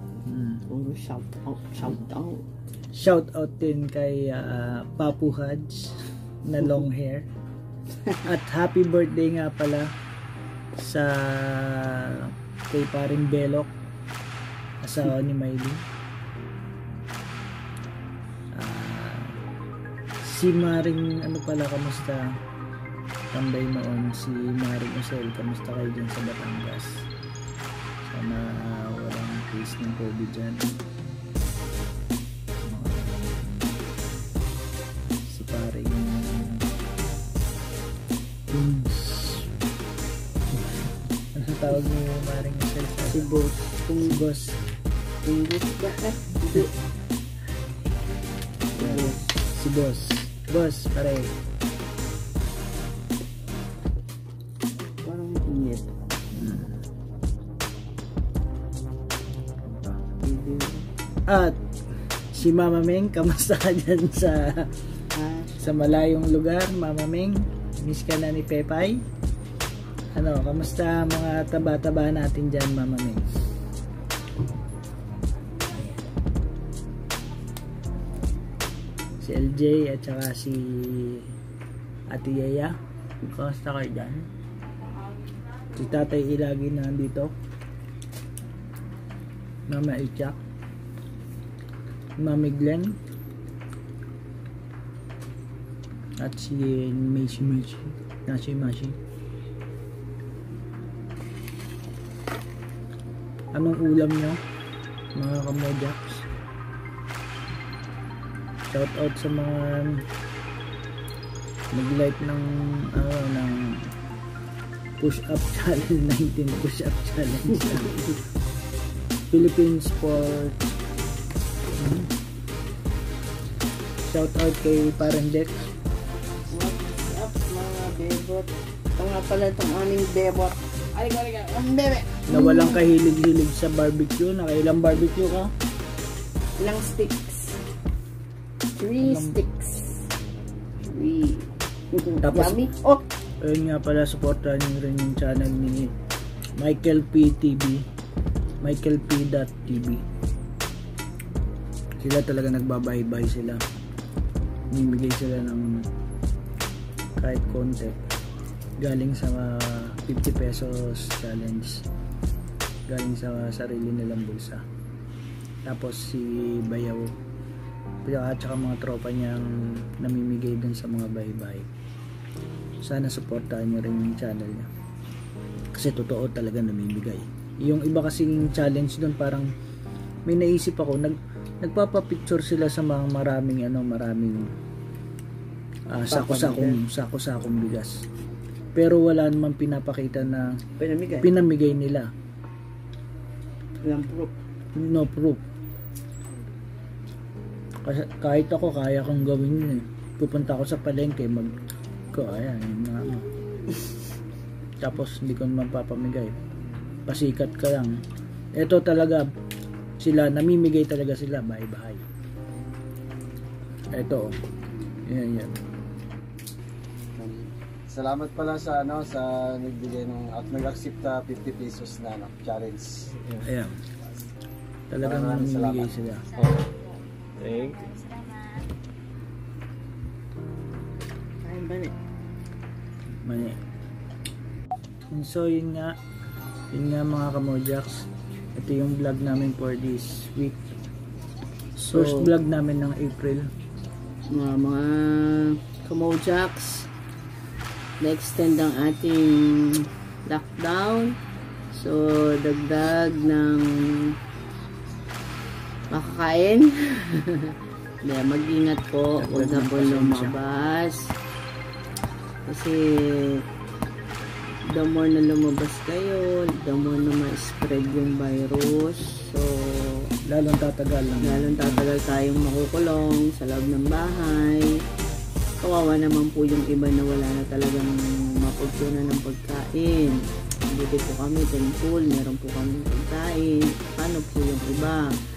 hmm. Puro shout out, shout out. Shout out din kay ah, Papu Haj na long hair. At happy birthday nga pala sa kay paring Belok asawa ni Miley. Ah, si Maring ano pala kamusta? Tambay noon si Maring Osel kamusta kayo dyan sa Batangas? Sana ah, walang case ng COVID dyan. si paring Tunes. Ano tawag mo yung paring Michelle? Si Boss. Si Boss. Tunggos ba eh? Si Boss. Boss, pare. At si Mama Meng, kamusta ka dyan sa Ah, sa malayong lugar, Mama Meng? Miss ka na ni Pepay? Ano, kamusta mga taba-taba natin dyan, Mama Meng? Si LJ at saka si Ate Yaya, kamusta kayo dyan? Si Tatay Ilagi na nandito. Mama Ichak. Mami Glenn. At si Macy Macy. Nashi Mashi. Anong ulam nyo? Mga kamodaks. Shout out sa mga nag-like ng ano ng push up challenge 19 push up challenge Philippine sport Hmm. Shout out kay parang Dex What's up mga bebot? Ito nga pala itong aming bebot. Ko rin Ang bebe. na walang kahilig-hilig sa barbecue nakailang barbecue ka Ilang sticks? Three Ilang- sticks. Three. Tapos- Yummy. Oh! ayun nga pala supportan nyo rin yung channel ni Michael P. TV Michael P. TV sila talaga nagbabahay-bahay sila. Nimigay sila ng kahit konti. Galing sa uh, 50 pesos challenge. Galing sa sarili nilang bulsa. Tapos si Bayaw. At saka mga tropa niyang namimigay dun sa mga bahay-bahay sana supportahan nyo rin yung channel niya. Kasi totoo talaga namimigay. Yung iba kasing challenge doon parang may naisip ako nag nagpapapicture sila sa mga maraming ano maraming ah, sako-sakong sako-sakong bigas. Pero wala namang pinapakita na Pinamigay. pinamigay nila. Proof. no proof. Kasi kahit ako kaya kong gawin yun eh. Pupunta ako sa palengke mag ko ayan yung mga ano tapos hindi ko naman papamigay. Pasikat ka lang. Eto talaga sila namimigay talaga sila bahay bahay eto oh. yan yan Salamat pala sa ano sa nagbigay ng at nag-accept na 50 pesos na ano, challenge. ayan talagang Maraming namimigay salamat. sila Thank Kain ba na? Mani. So yun nga, yun nga mga kamojaks. Ito yung vlog namin for this week. So, First vlog namin ng April. mga mga kamojaks na-extend ang ating lockdown. So dagdag ng makakain. Hindi, mag-ingat po. Huwag na po lumabas. Kasi the more na lumabas kayo the more na ma-spread yung virus so Lalong tatagal lang. Lalong tatagal tayong makukulong sa loob ng bahay. Kawawa naman po yung iba na wala na talagang mapagtunan ng pagkain. Dito po kami, thankful, meron po kami pagkain. Paano po yung iba?